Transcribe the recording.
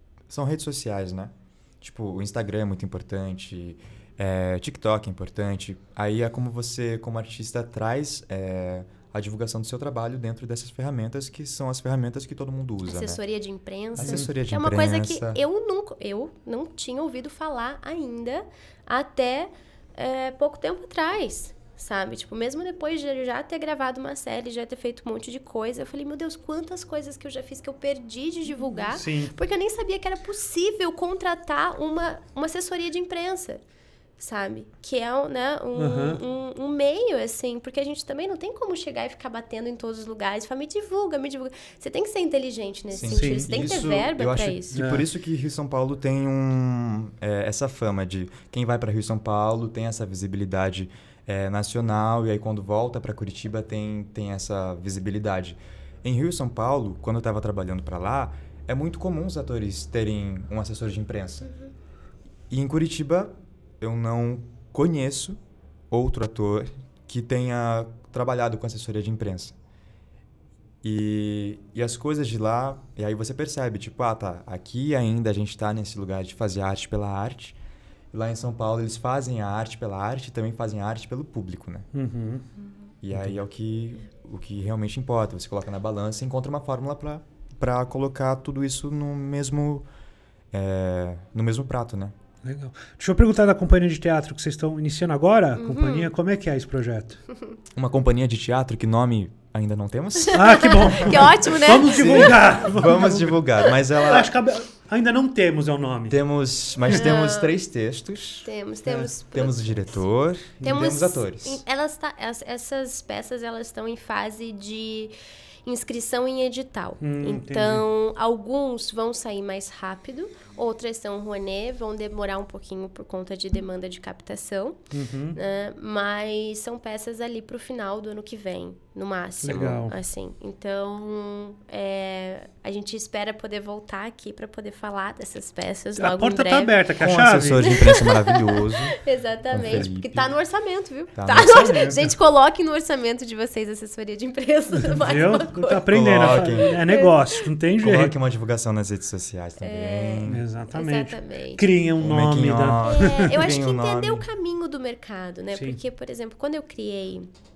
são redes sociais, né? Tipo, o Instagram é muito importante, é, TikTok é importante. Aí é como você, como artista, traz é, a divulgação do seu trabalho dentro dessas ferramentas que são as ferramentas que todo mundo usa. né? Assessoria de imprensa. Assessoria de que é uma imprensa. coisa que eu nunca, eu não tinha ouvido falar ainda até é, pouco tempo atrás, sabe? Tipo, mesmo depois de eu já ter gravado uma série, já ter feito um monte de coisa, eu falei, meu Deus, quantas coisas que eu já fiz que eu perdi de divulgar, Sim. porque eu nem sabia que era possível contratar uma, uma assessoria de imprensa. Sabe? Que é um, né, um, Aham. um, um meio, assim, porque a gente também não tem como chegar e ficar batendo em todos os lugares e falar, me divulga, me divulga. Você tem que ser inteligente nesse Sim. sentido, Sim. você tem que ter Isso, verba eu pra acho isso. Que É. por isso que Rio e São Paulo tem um, é, essa fama de quem vai para Rio e São Paulo tem essa visibilidade é, nacional e aí quando volta para Curitiba tem, tem essa visibilidade. Em Rio e São Paulo, quando eu estava trabalhando para lá, é muito comum os atores terem um assessor de imprensa. Uhum. E em Curitiba eu não conheço outro ator que tenha trabalhado com assessoria de imprensa. E, e as coisas de lá, e aí você percebe, tipo, ah, tá, aqui ainda a gente tá nesse lugar de fazer arte pela arte. Lá em São Paulo eles fazem a arte pela arte e também fazem a arte pelo público, né? Uhum. E aí é o que, o que realmente importa. Você coloca na balança e encontra uma fórmula pra para colocar tudo isso no mesmo, é, no mesmo prato, né? Legal. Deixa eu perguntar da companhia de teatro que vocês estão iniciando agora, a Uhum. companhia, como é que é esse projeto? Uma companhia de teatro que nome ainda não temos. Ah, que bom. Que ótimo, né? Vamos divulgar. Vamos divulgar, mas ela Acho que a- ainda não temos é o nome. temos, mas temos três textos. Temos, temos. Temos o diretor e temos atores. Elas tá, as- essas peças elas estão em fase de inscrição em edital. Hum, então, alguns vão sair mais rápido, outras são Rouanet, vão demorar um pouquinho por conta de demanda de captação, Uhum. né? mas são peças ali pro final do ano que vem, no máximo. Legal. Assim, então é, a gente espera poder voltar aqui para poder falar dessas peças logo A porta em breve. tá aberta, que a Com um chave. assessor de imprensa maravilhoso. Exatamente, porque tá no orçamento, viu? Tá Tá no orçamento. orçamento. Gente, coloquem no orçamento de vocês assessoria de imprensa. Viu? uma Tá aprendendo. Coloquem. É negócio, não tem jeito. Coloque uma divulgação nas redes sociais também. Exatamente. Exatamente. Criem um Um nome making da... É, eu acho que um entender o nome. caminho do mercado, né? Sim. Porque, por exemplo, quando eu criei